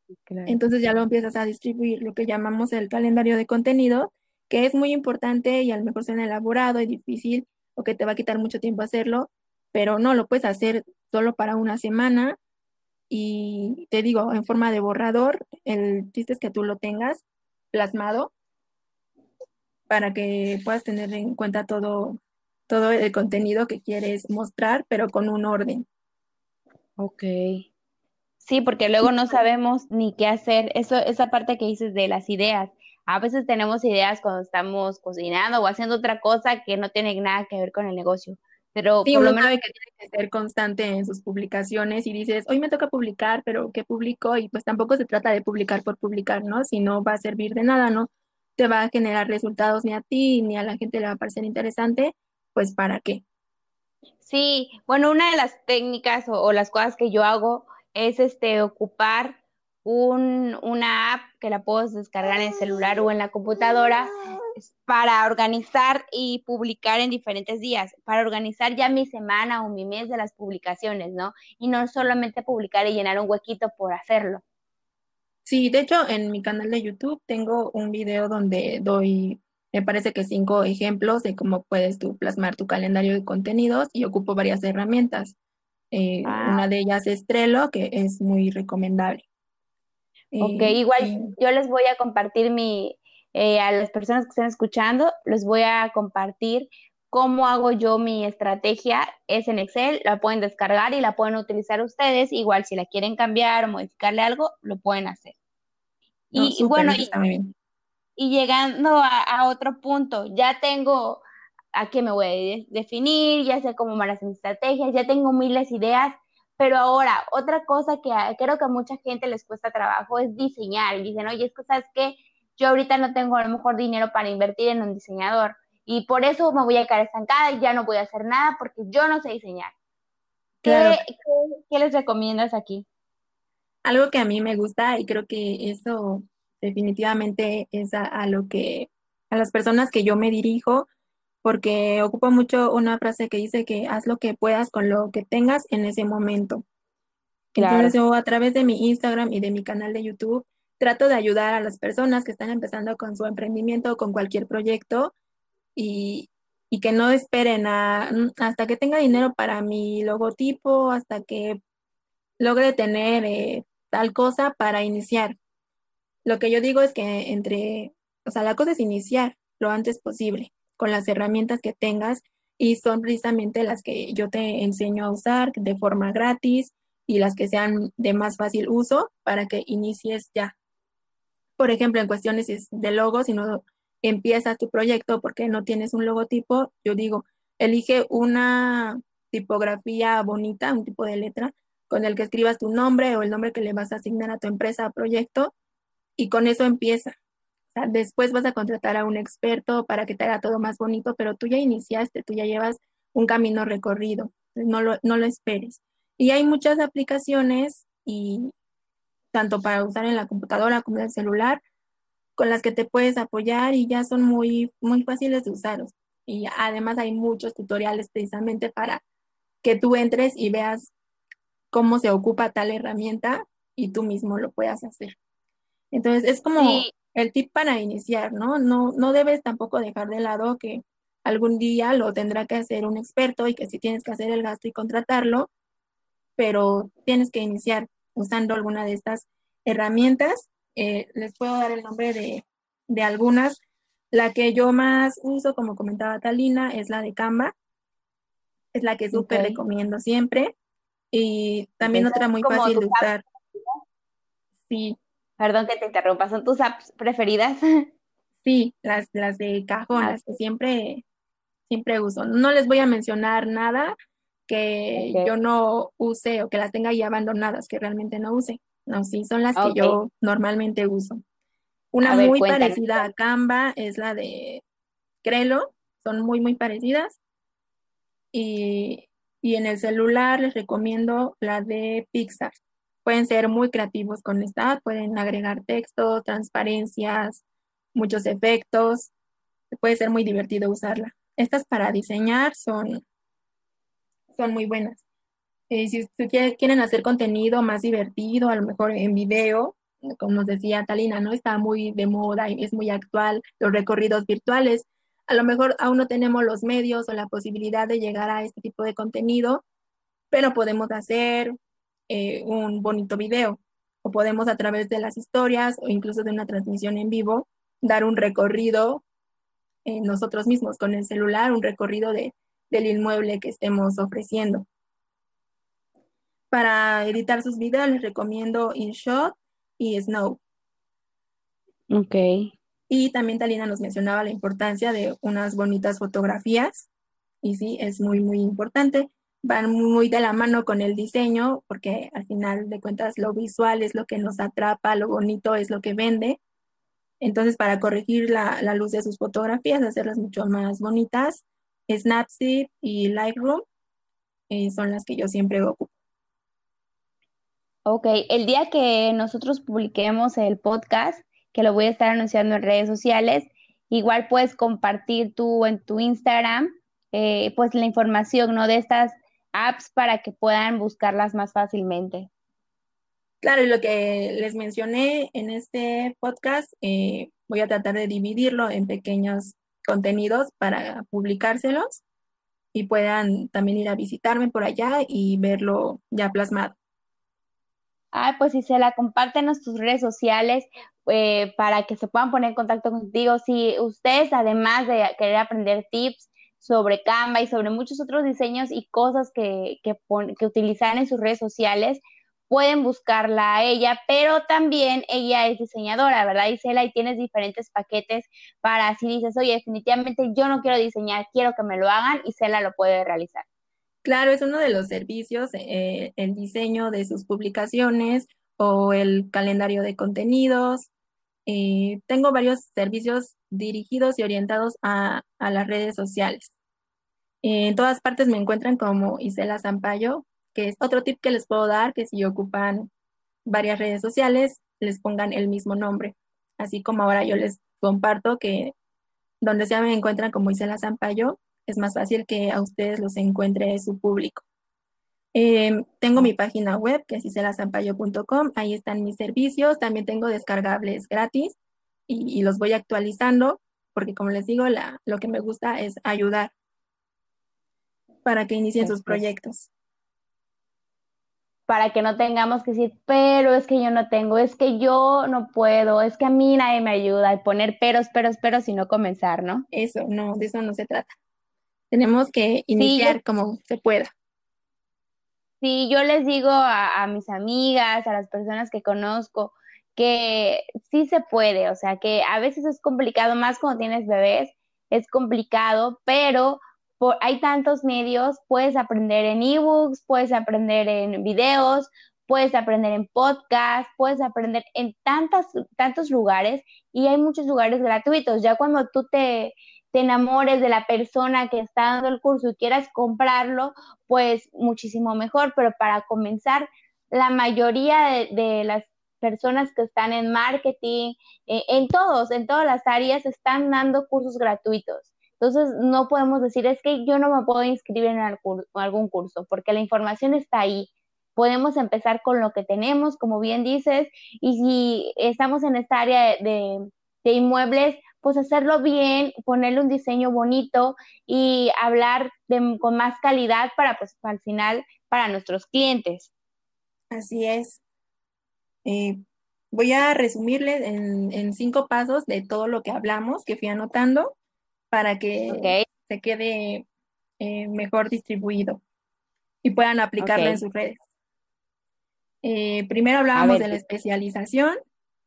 Entonces ya lo empiezas a distribuir, lo que llamamos el calendario de contenido, que es muy importante y a lo mejor suena elaborado y difícil o que te va a quitar mucho tiempo hacerlo, pero no, lo puedes hacer solo para una semana y te digo, en forma de borrador, el chiste es que tú lo tengas plasmado para que puedas tener en cuenta todo todo el contenido que quieres mostrar, pero con un orden. Ok. Sí, porque luego no sabemos ni qué hacer. Eso, esa parte que dices de las ideas. A veces tenemos ideas cuando estamos cocinando o haciendo otra cosa que no tiene nada que ver con el negocio. Pero por lo menos que tiene que ser constante en sus publicaciones y dices, hoy me toca publicar, pero ¿qué publico? Y pues tampoco se trata de publicar por publicar, ¿no? Si no va a servir de nada, ¿no? Te va a generar resultados ni a ti ni a la gente le va a parecer interesante pues ¿para qué? Sí, bueno, una de las técnicas o, las cosas que yo hago es este ocupar un, una app que la puedes descargar en el celular o en la computadora para organizar y publicar en diferentes días, para organizar ya mi semana o mi mes de las publicaciones, ¿no? Y no solamente publicar y llenar un huequito por hacerlo. Sí, de hecho, en mi canal de YouTube tengo un video donde doy me parece que cinco ejemplos de cómo puedes tú plasmar tu calendario de contenidos y ocupo varias herramientas. Eh, una de ellas es Trello, que es muy recomendable. Ok, eh, igual yo les voy a compartir mi, eh, a las personas que estén escuchando, les voy a compartir cómo hago yo mi estrategia. Es en Excel, la pueden descargar y la pueden utilizar ustedes. Igual si la quieren cambiar o modificarle algo, lo pueden hacer. y, muy bien y llegando a, otro punto, ya tengo a qué me voy a definir, ya sé cómo van las estrategias, ya tengo miles de ideas, pero ahora, otra cosa que creo que a mucha gente les cuesta trabajo es diseñar. dicen, oye, es que sabes que yo ahorita no tengo a lo mejor dinero para invertir en un diseñador y por eso me voy a quedar estancada y ya no voy a hacer nada porque yo no sé diseñar. ¿Qué, qué les recomiendas aquí? Algo que a mí me gusta y creo que eso definitivamente es a, lo que, a las personas que yo me dirijo, porque ocupo mucho una frase que dice que haz lo que puedas con lo que tengas en ese momento. Entonces yo a través de mi Instagram y de mi canal de YouTube trato de ayudar a las personas que están empezando con su emprendimiento o con cualquier proyecto y, que no esperen hasta que tenga dinero para mi logotipo, hasta que logre tener eh, tal cosa para iniciar. Lo que yo digo es que entre, o sea, la cosa es iniciar lo antes posible con las herramientas que tengas y son precisamente las que yo te enseño a usar de forma gratis y las que sean de más fácil uso para que inicies ya. Por ejemplo, en cuestiones de logos, si no empiezas tu proyecto porque no tienes un logotipo, yo digo, elige una tipografía bonita, un tipo de letra, con el que escribas tu nombre o el nombre que le vas a asignar a tu empresa o proyecto, y con eso empieza. después vas a contratar a un experto para que te haga todo más bonito, pero tú ya iniciaste, tú ya llevas un camino recorrido, no lo, no lo esperes. Y hay muchas aplicaciones, y tanto para usar en la computadora como en el celular, con las que te puedes apoyar y ya son muy, muy fáciles de usar. Y además hay muchos tutoriales precisamente para que tú entres y veas cómo se ocupa tal herramienta y tú mismo lo puedas hacer. Entonces es como el tip para iniciar, ¿no? ¿no? No debes tampoco dejar de lado que algún día lo tendrá que hacer un experto y que si tienes que hacer el gasto y contratarlo, pero tienes que iniciar usando alguna de estas herramientas. Eh, les puedo dar el nombre de, de algunas. La que yo más uso, como comentaba Talina, es la de Canva. Es la que súper recomiendo siempre. Y también otra muy fácil de usar. Sí. Perdón que te interrumpa, ¿son tus apps preferidas? Sí, las, las de cajón, ah, las que siempre, siempre uso. No les voy a mencionar nada que yo no use o que las tenga ahí abandonadas, que realmente no use. No, sí, son las que yo normalmente uso. Una muy parecida a Canva es la de Crelo, son muy, muy parecidas. Y, en el celular les recomiendo la de Pixar. Pueden ser muy creativos con esta, pueden agregar texto, transparencias, muchos efectos. Puede ser muy divertido usarla. Estas para diseñar son, son muy buenas. Eh, si ustedes quieren hacer contenido más divertido, a lo mejor en video, como nos decía Talina, ¿no? Está muy de moda y es muy actual los recorridos virtuales. A lo mejor aún no tenemos los medios o la posibilidad de llegar a este tipo de contenido, pero podemos hacer eh, un bonito video o podemos a través de las historias o incluso de una transmisión en vivo dar un recorrido eh, nosotros mismos con el celular, un recorrido de, del inmueble que estemos ofreciendo. Para editar sus videos les recomiendo InShot y Snow. Ok. Y también Talina nos mencionaba la importancia de unas bonitas fotografías. Y sí, es muy, muy importante. Van muy de la mano con el diseño, porque al final de cuentas lo visual es lo que nos atrapa, lo bonito es lo que vende. Entonces, para corregir la, luz de sus fotografías, hacerlas mucho más bonitas, Snapseed y Lightroom eh, son las que yo siempre ocupo. Ok, el día que nosotros publiquemos el podcast, que lo voy a estar anunciando en redes sociales, igual puedes compartir tú en tu Instagram, eh, pues la información, ¿no? De estas apps para que puedan buscarlas más fácilmente. Claro, y lo que les mencioné en este podcast, eh, voy a tratar de dividirlo en pequeños contenidos para publicárselos y puedan también ir a visitarme por allá y verlo ya plasmado. Ah, pues si se la comparten en tus redes sociales eh, para que se puedan poner en contacto contigo. Si ustedes, además de querer aprender tips sobre Canva y sobre muchos otros diseños y cosas que, que, que utilizan en sus redes sociales, pueden buscarla a ella, pero también ella es diseñadora, ¿verdad, Isela? Y tienes diferentes paquetes para si dices, oye, definitivamente yo no quiero diseñar, quiero que me lo hagan, Isela lo puede realizar. Claro, es uno de los servicios, eh, el diseño de sus publicaciones o el calendario de contenidos. Eh, tengo varios servicios dirigidos y orientados a, las redes sociales. en todas partes me encuentran como Isela Zampayo, que es otro tip que les puedo dar, que si ocupan varias redes sociales, les pongan el mismo nombre. Así como ahora yo les comparto que donde sea me encuentran como Isela Zampayo, es más fácil que a ustedes los encuentre su público. Em, tengo mi página web que es iselazampayo.com, ahí están mis servicios, también tengo descargables gratis y, los voy actualizando porque como les digo, lo que me gusta es ayudar para que inicien sus proyectos. para que no tengamos que decir, pero es que yo no tengo, es que yo no puedo, es que a mí nadie me ayuda, y poner peros, peros, peros y no comenzar, ¿no? Eso, no, de eso no se trata. Tenemos que iniciar como se pueda. Sí, yo les digo a, mis amigas, a las personas que conozco, que sí se puede, o sea, que a veces es complicado, más cuando tienes bebés, es complicado, pero hay tantos medios, puedes aprender en ebooks, puedes aprender en videos, puedes aprender en podcast, puedes aprender en tantas, tantos lugares y hay muchos lugares gratuitos. Ya cuando tú te, te enamores de la persona que está dando el curso y quieras comprarlo, pues muchísimo mejor, pero para comenzar, la mayoría de, las personas que están en marketing, eh, en todos, en todas las áreas, están dando cursos gratuitos. Entonces, no podemos decir, es que yo no me puedo inscribir en algún curso, porque la información está ahí. Podemos empezar con lo que tenemos, como bien dices, y si estamos en esta área de, inmuebles, pues hacerlo bien, ponerle un diseño bonito y hablar con más calidad para, pues, al final, para nuestros clientes. Así es. Eh, voy a resumirle en, en, cinco pasos de todo lo que hablamos, que fui anotando para que se quede eh, mejor distribuido y puedan aplicarlo en sus redes. Eh, primero hablábamos de la especialización.